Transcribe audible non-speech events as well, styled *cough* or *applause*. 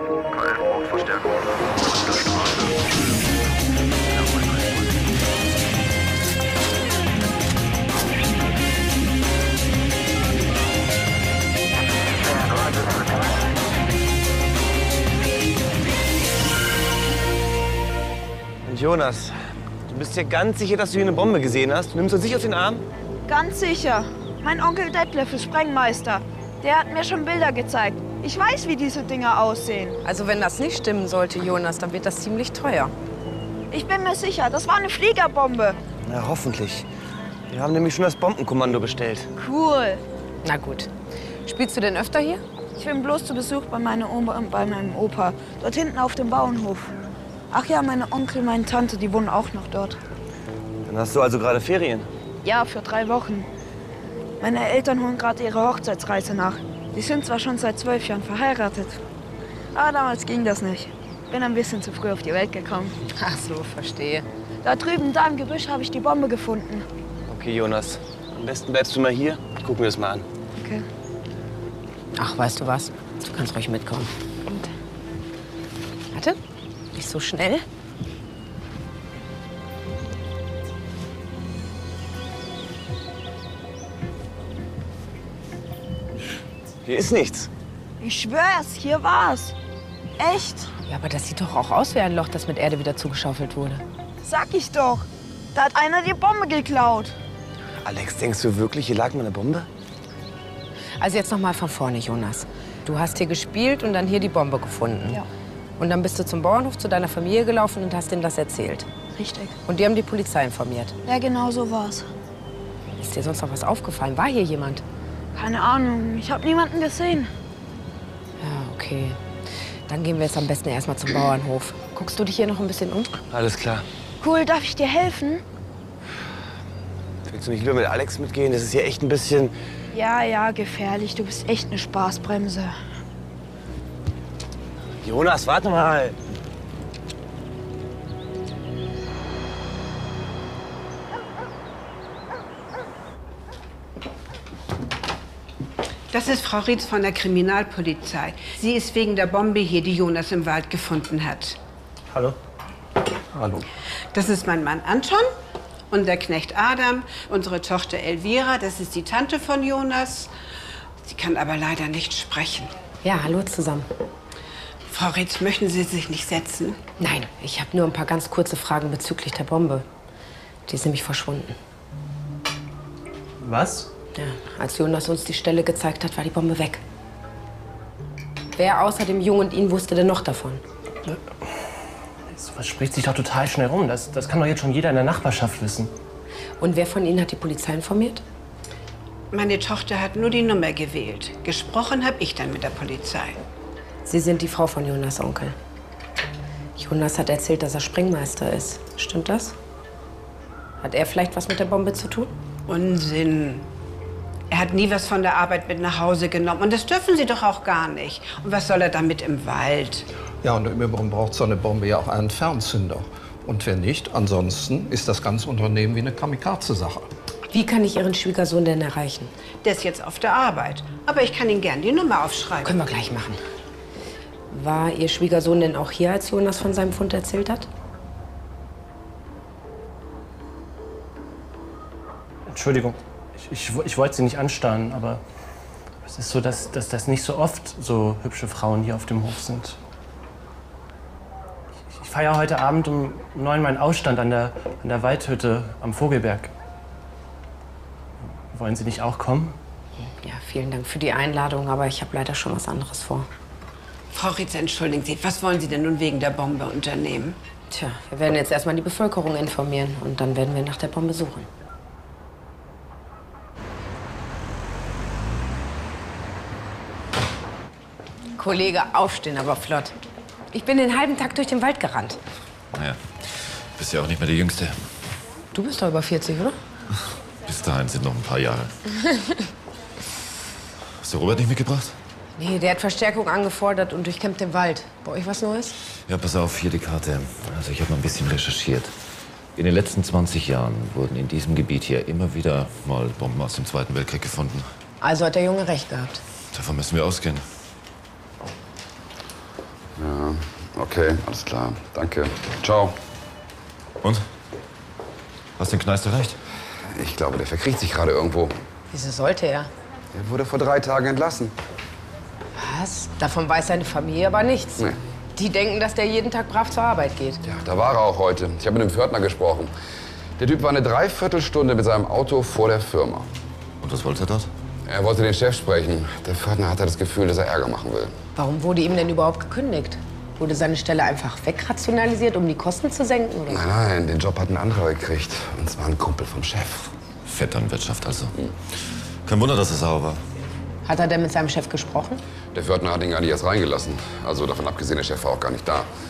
Jonas, du bist dir ganz sicher, dass du hier eine Bombe gesehen hast? Du nimmst uns nicht auf den Arm? Ganz sicher. Mein Onkel Detlef ist Sprengmeister. Der hat mir schon Bilder gezeigt. Ich weiß, wie diese Dinger aussehen. Also wenn das nicht stimmen sollte, Jonas, dann wird das ziemlich teuer. Ich bin mir sicher, das war eine Fliegerbombe. Na, hoffentlich. Wir haben nämlich schon das Bombenkommando bestellt. Cool. Na gut. Spielst du denn öfter hier? Ich bin bloß zu Besuch bei meiner Oma und bei meinem Opa. Dort hinten auf dem Bauernhof. Ach ja, meine Onkel, meine Tante, die wohnen auch noch dort. Dann hast du also gerade Ferien. Ja, für drei Wochen. Meine Eltern holen gerade ihre Hochzeitsreise nach. Die sind zwar schon seit zwölf Jahren verheiratet, aber damals ging das nicht. Bin ein bisschen zu früh auf die Welt gekommen. Ach so, verstehe. Da drüben, da im Gebüsch, habe ich die Bombe gefunden. Okay, Jonas. Am besten bleibst du mal hier. Gucken wir das mal an. Okay. Ach, weißt du was? Du kannst ruhig mitkommen. Und? Warte, nicht so schnell. Hier ist nichts. Ich schwör's, hier war's. Echt? Ja, aber das sieht doch auch aus wie ein Loch, das mit Erde wieder zugeschaufelt wurde. Sag ich doch. Da hat einer die Bombe geklaut. Alex, denkst du wirklich, hier lag mal eine Bombe? Also jetzt noch mal von vorne, Jonas. Du hast hier gespielt und dann hier die Bombe gefunden. Ja. Und dann bist du zum Bauernhof zu deiner Familie gelaufen und hast denen das erzählt. Richtig. Und die haben die Polizei informiert. Ja, genau so war's. Ist dir sonst noch was aufgefallen? War hier jemand? Keine Ahnung, ich habe niemanden gesehen. Ja, Ah, okay. Dann gehen wir jetzt am besten erstmal zum Bauernhof. Guckst du dich hier noch ein bisschen um? Alles klar. Cool, darf ich dir helfen? Willst du nicht lieber mit Alex mitgehen? Das ist hier echt ein bisschen. Ja, ja, gefährlich. Du bist echt eine Spaßbremse. Jonas, warte mal. Das ist Frau Rietz von der Kriminalpolizei. Sie ist wegen der Bombe hier, die Jonas im Wald gefunden hat. Hallo. Hallo. Das ist mein Mann Anton, unser Knecht Adam, unsere Tochter Elvira. Das ist die Tante von Jonas. Sie kann aber leider nicht sprechen. Ja, hallo zusammen. Frau Rietz, möchten Sie sich nicht setzen? Nein, ich habe nur ein paar ganz kurze Fragen bezüglich der Bombe. Die ist nämlich verschwunden. Was? Ja, als Jonas uns die Stelle gezeigt hat, war die Bombe weg. Wer außer dem Jungen und ihn wusste denn noch davon? Das verspricht sich doch total schnell rum. Das, das kann doch jetzt schon jeder in der Nachbarschaft wissen. Und wer von ihnen hat die Polizei informiert? Meine Tochter hat nur die Nummer gewählt. Gesprochen habe ich dann mit der Polizei. Sie sind die Frau von Jonas Onkel. Jonas hat erzählt, dass er Sprengmeister ist. Stimmt das? Hat er vielleicht was mit der Bombe zu tun? Unsinn. Er hat nie was von der Arbeit mit nach Hause genommen. Und das dürfen Sie doch auch gar nicht. Und was soll er damit im Wald? Ja, und im Übrigen braucht so eine Bombe ja auch einen Fernzünder. Und wenn nicht, ansonsten ist das ganze Unternehmen wie eine Kamikaze-Sache. Wie kann ich Ihren Schwiegersohn denn erreichen? Der ist jetzt auf der Arbeit. Aber ich kann Ihnen gern die Nummer aufschreiben. Können wir gleich machen. War Ihr Schwiegersohn denn auch hier, als Jonas von seinem Fund erzählt hat? Entschuldigung, ich, ich, wo- ich wollte Sie nicht anstarren, aber es ist so, dass, dass das nicht so oft so hübsche Frauen hier auf dem Hof sind. Ich, ich feiere heute Abend um neun meinen Ausstand an der, an der Waldhütte am Vogelberg. Wollen Sie nicht auch kommen? Ja, vielen Dank für die Einladung, aber ich habe leider schon was anderes vor. Frau Ritze, entschuldigen Sie, was wollen Sie denn nun wegen der Bombe unternehmen? Tja, wir werden jetzt erstmal die Bevölkerung informieren und dann werden wir nach der Bombe suchen. Kollege, aufstehen, aber flott. Ich bin den halben Tag durch den Wald gerannt. Naja, bist ja auch nicht mehr die Jüngste. Du bist doch über 40, oder? Bis dahin sind noch ein paar *laughs* Jahre. Hast du Robert nicht mitgebracht? Nee, der hat Verstärkung angefordert und durchkämmt den Wald. Bei euch was Neues? Ja, pass auf, hier die Karte. Also ich habe mal ein bisschen recherchiert. In den letzten 20 Jahren wurden in diesem Gebiet hier immer wieder mal Bomben aus dem Zweiten Weltkrieg gefunden. Also hat der Junge recht gehabt. Davon müssen wir ausgehen. Ja, okay, alles klar. Danke. Ciao. Und? Hast den Kneist erreicht? Ich glaube, der verkriecht sich gerade irgendwo. Wieso sollte er? Er wurde vor drei Tagen entlassen. Was? Davon weiß seine Familie aber nichts. Nee. Die denken, dass der jeden Tag brav zur Arbeit geht. Ja, da war er auch heute. Ich habe mit dem Pförtner gesprochen. Der Typ war eine Dreiviertelstunde mit seinem Auto vor der Firma. Und was wollte er dort? Er wollte den Chef sprechen. Der Pförtner hatte das Gefühl, dass er Ärger machen will. Warum wurde ihm denn überhaupt gekündigt? Wurde seine Stelle einfach wegrationalisiert, um die Kosten zu senken? Oder? Nein, nein, den Job hat ein anderer gekriegt. Und zwar ein Kumpel vom Chef. Vetternwirtschaft also. Kein Wunder, dass er sauer war. Hat er denn mit seinem Chef gesprochen? Der Pförtner hat ihn gar nicht erst reingelassen. Also davon abgesehen, der Chef war auch gar nicht da.